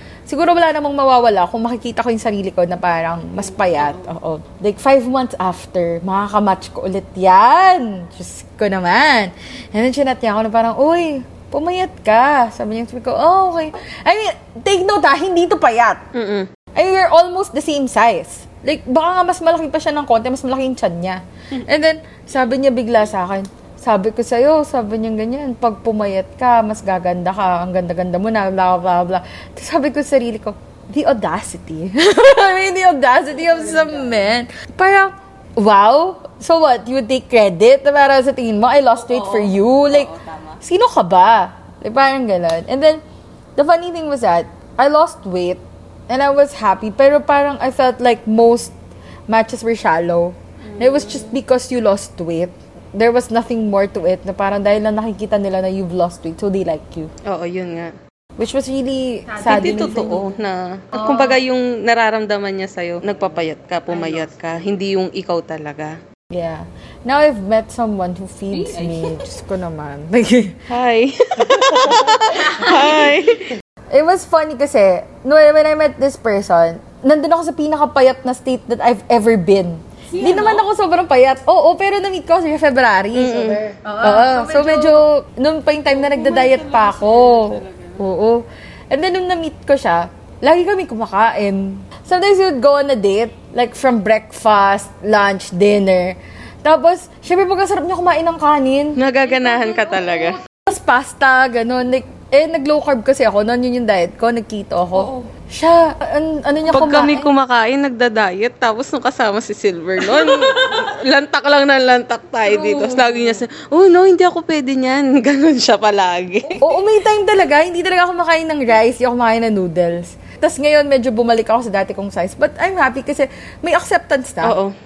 Siguro wala namang mawawala kung makikita ko yung sarili ko na parang mas payat. Oo. Like, five months after, makakamatch ko ulit yan. Diyos ko naman. And then, chinat niya ako na parang, uy, pumayat ka. Sabi niya, sabi ko, oh, okay. I mean, take note ha, hindi to payat. Mm-mm. I mean, we're Eh, almost the same size. Like, baka nga mas malaki pa siya ng konti, mas malaki yung chan niya. And then, sabi niya bigla sa akin, sabi ko sa'yo, sabi niya ganyan, pag pumayat ka, mas gaganda ka, ang ganda-ganda mo na, bla, bla, bla. Tapos sabi ko sa sarili ko, the audacity. I mean, the audacity of some men. Parang, wow, so what, you would take credit? Na Parang sa tingin mo, I lost weight for you. Like, sino ka ba? Like, parang ganun. And then, the funny thing was that, I lost weight, And I was happy. Pero parang I felt like most matches were shallow. It was just because you lost weight. There was nothing more to it. Na parang dahil lang nakikita nila na you've lost weight, so they like you. Oo, yun nga. Which was really sad. Hindi totoo na, Oh. kumbaga yung nararamdaman niya sa'yo, nagpapayat ka, pumayat ka, hindi yung ikaw talaga. Yeah. Now I've met someone who feeds me. Diyos ko naman. Hi! Hi! It was funny kasi, no, when I met this person, nandun ako sa pinakapayat na state that I've ever been. Hindi naman ako sobrang payat. Oo, pero na-meet ko siya February. So, oo, so, medyo, nung pa yung time na nagda-diet pa ako. Oo. And then, nung na-meet ko siya, lagi kami kumakain. Sometimes we would go on a date, like from breakfast, lunch, dinner. Tapos, syempre, pagkasarap niya kumain ng kanin. Nagaganahan ka talaga. Tapos pasta, ganun. Like, eh, nag-low carb kasi ako. Noon yun yung diet ko. Nag-keto ako. siya, an- ano niya Pag kami kumain. kumakain, nagda-diet, tapos nung kasama si Silver noon, lantak lang ng lantak tayo dito. Tapos lagi niya sa, oh no, hindi ako pwede niyan. Ganon siya palagi. Oo, may time talaga. Hindi talaga ako makain ng rice, hindi ako makain ng noodles. Tapos ngayon, medyo bumalik ako sa dati kong size. But I'm happy kasi may acceptance na. Oo.